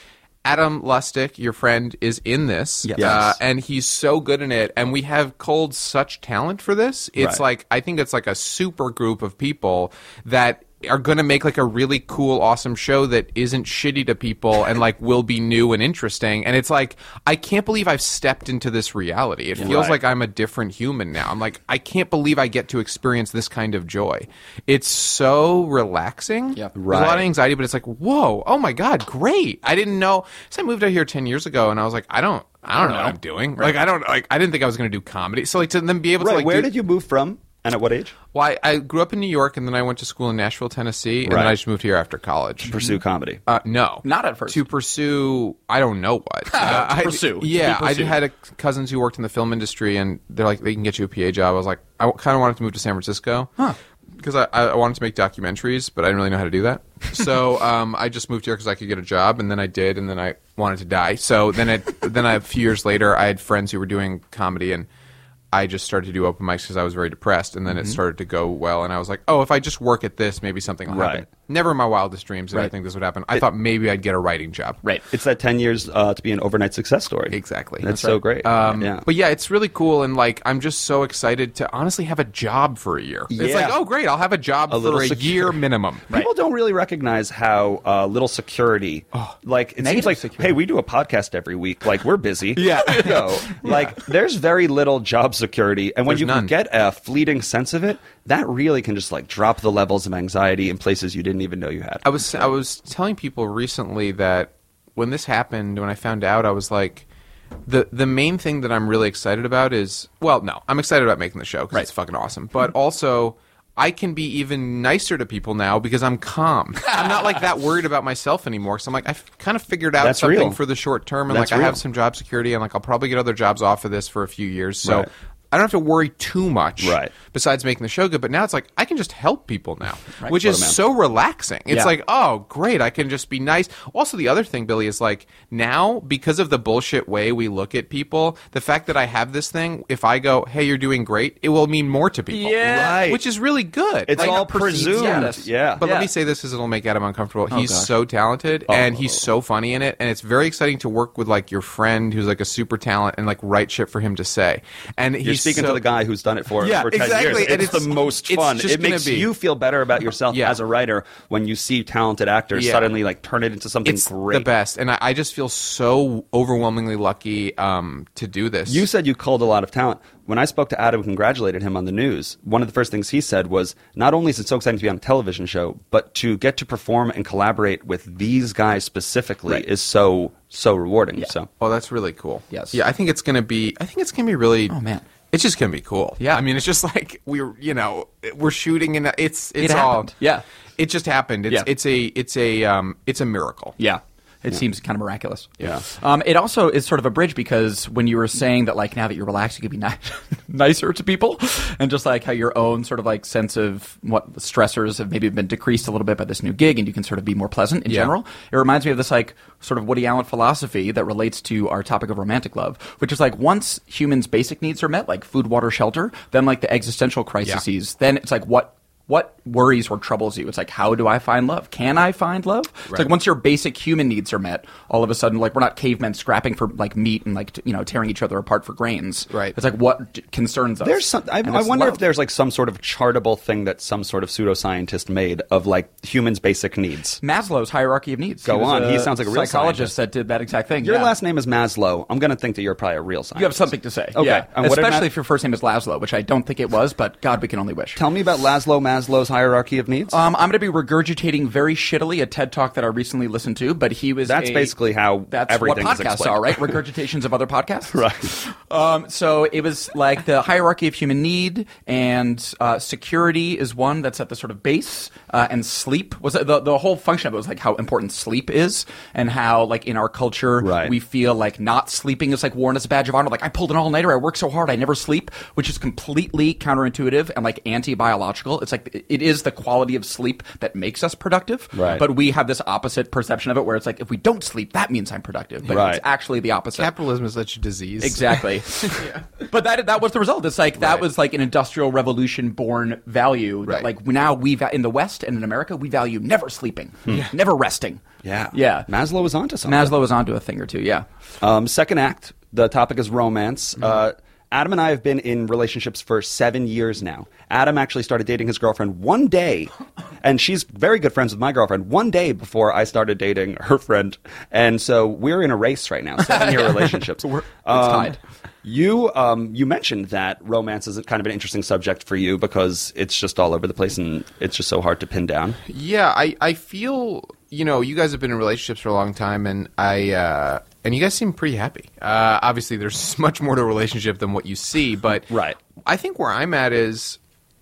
Adam Lustig, your friend, is in this, Yes. uh, and he's so good in it. And we have culled such talent for this. It's Right. like I think it's like a super group of people that are going to make like a really cool, awesome show that isn't shitty to people and like will be new and interesting. And it's like I can't believe I've stepped into this reality. It feels Right. like I'm a different human now. I'm like I can't believe I get to experience this kind of joy. It's so relaxing. Yep. There's a lot of Right. anxiety, but it's like, whoa, oh my god, great! I didn't know. So I moved out here ten years ago, and I was like, I don't, I don't know what I'm doing. Like, I don't, like, I didn't think I was going to do comedy. So like to then be able Right. to like, Where do- did you move from and at what age? Well, I, I grew up in New York, and then I went to school in Nashville, Tennessee, and then Right. I just moved here after college. Pursue comedy. Uh, no, Not at first. To pursue, I don't know what. Uh, I- pursue, to yeah, be I pursued. had a, cousins who worked in the film industry, and they're like, they can get you a PA job. I was like, I kind of wanted to move to San Francisco, Because I, I wanted to make documentaries, but I didn't really know how to do that. So um, I just moved here because I could get a job, and then I did, and then I wanted to die. So then, it, then I, a few years later, I had friends who were doing comedy, and I just started to do open mics because I was very depressed, and then Mm-hmm. it started to go well, and I was like, oh, if I just work at this, maybe something will happen. Right. Never in my wildest dreams did I Right. think this would happen. I thought maybe I'd get a writing job. Right. it's that 10 years uh, to be an overnight success story. Exactly. That's, so right. great. Um, yeah. But yeah, it's really cool, and like I'm just so excited to honestly have a job for a year. Yeah. It's like, oh great, I'll have a job A for little a secure. year minimum. People don't really recognize how uh, little security. Oh, like it negative seems like, security. hey, we do a podcast every week. Like we're busy. Yeah. Yo, like there's very little job security, and when There's you none. can get a fleeting sense of it, that really can just like drop the levels of anxiety in places you didn't even know you had. I was I was telling people recently that when this happened, when I found out, I was like, the the main thing that I'm really excited about is well, no, I'm excited about making the show because it's fucking awesome, but Mm-hmm. also. I can be even nicer to people now because I'm calm. I'm not like that worried about myself anymore. So I'm like, I've kind of figured out That's something real. for the short term, and That's like I have real. some job security, and like I'll probably get other jobs off of this for a few years. So Right. I don't have to worry too much. Right. Besides making the show good, but now it's like I can just help people now, which What is a man. so relaxing. It's Yeah. like oh great i can just be nice also the other thing billy is like now because of the bullshit way we look at people the fact that i have this thing if i go hey you're doing great it will mean more to people Yeah. Right. which is really good it's Like, all perceived presumed. status. Yeah. Oh, but Yeah. let me say this because it'll make Adam uncomfortable. he's gosh. so talented and he's so funny in it, and it's very exciting to work with like your friend who's like a super talent and like write shit for him to say. And You're he's speaking so- to the guy who's done it for, Yeah, for 10 exactly, years. and it's, it's- the most it's fun. just It makes gonna be- you feel better about yourself Yeah. as a writer when you see talented actors Yeah. suddenly like turn it into something it's great. the best, and I, I just feel so overwhelmingly lucky um, to do this. You said you culled a lot of talent. When I spoke to Adam and congratulated him on the news, one of the first things he said was, not only is it so exciting to be on a television show, but to get to perform and collaborate with these guys specifically is so, so rewarding. So Oh, that's really cool. Yes. Yeah, I think it's gonna be. I think it's gonna be really. Oh, man. it's just gonna be cool. Yeah. I mean, it's just like we're you know we're shooting and it's it's It all happened. Yeah. It just happened. It's Yeah. it's a it's a um it's a miracle. Yeah. It seems kind of miraculous. Yeah. Um, it also is sort of a bridge because when you were saying that, like, now that you're relaxed, you could be ni- nicer to people, and just like how your own sort of like sense of what stressors have maybe been decreased a little bit by this new gig, and you can sort of be more pleasant in Yeah. general. It reminds me of this like sort of Woody Allen philosophy that relates to our topic of romantic love, which is like once humans' basic needs are met, like food, water, shelter, then like the existential crises, then it's like what what worries or troubles you? It's like, how do I find love? Can I find love? It's like once your basic human needs are met, all of a sudden, like we're not cavemen scrapping for like meat and like t- you know tearing each other apart for grains. Right. It's like what d- concerns us. There's some. I, And I it's wonder love. if there's like some sort of chartable thing that some sort of pseudoscientist made of like humans' basic needs. Maslow's hierarchy of needs. Go was on. He sounds like a real psychologist scientist. that did that exact thing. Your yeah. last name is Maslow. I'm going to think that you're probably a real scientist. You have something to say. Okay. Yeah. And what did Especially Ma- if your first name is Laszlo, which I don't think it was, but God, we can only wish. Tell me about Laszlo Maslow's hierarchy of needs? Um, I'm going to be regurgitating very shittily a TED talk that I recently listened to, but he was. That's a- basically how that's everything what is podcasts explained. are, right? Regurgitations of other podcasts, Right. Um, so it was like the hierarchy of human need, and uh, security is one that's at the sort of base, uh, and sleep was the the whole function of it was like how important sleep is, and how like in our culture Right. we feel like not sleeping is like worn as a badge of honor. Like I pulled an all nighter, I work so hard, I never sleep, which is completely counterintuitive and like anti biological. It's like it is the quality of sleep that makes us productive, Right. but we have this opposite perception of it, where it's like if we don't sleep, that means I'm productive, but Right. it's actually the opposite. Capitalism is such a disease. Exactly. But that that was the result. It's like that Right. was like an industrial revolution born value. That Right. like now we va- in the West and in America we value never sleeping, never resting. Hmm. Yeah. Yeah. Maslow was onto something. Maslow is onto a thing or two. Yeah. Um, second act, the topic is romance. Mm-hmm. Uh, Adam and I have been in relationships for seven years now. Adam actually started dating his girlfriend one day, and she's very good friends with my girlfriend, one day before I started dating her friend. And so we're in a race right now, seven year relationships. We're- it's Um, tied. You, um, you mentioned that romance is kind of an interesting subject for you because it's just all over the place and it's just so hard to pin down. Yeah, I, I feel you know you guys have been in relationships for a long time, and I uh, and you guys seem pretty happy. Uh, obviously, there's much more to a relationship than what you see, but Right. I think where I'm at is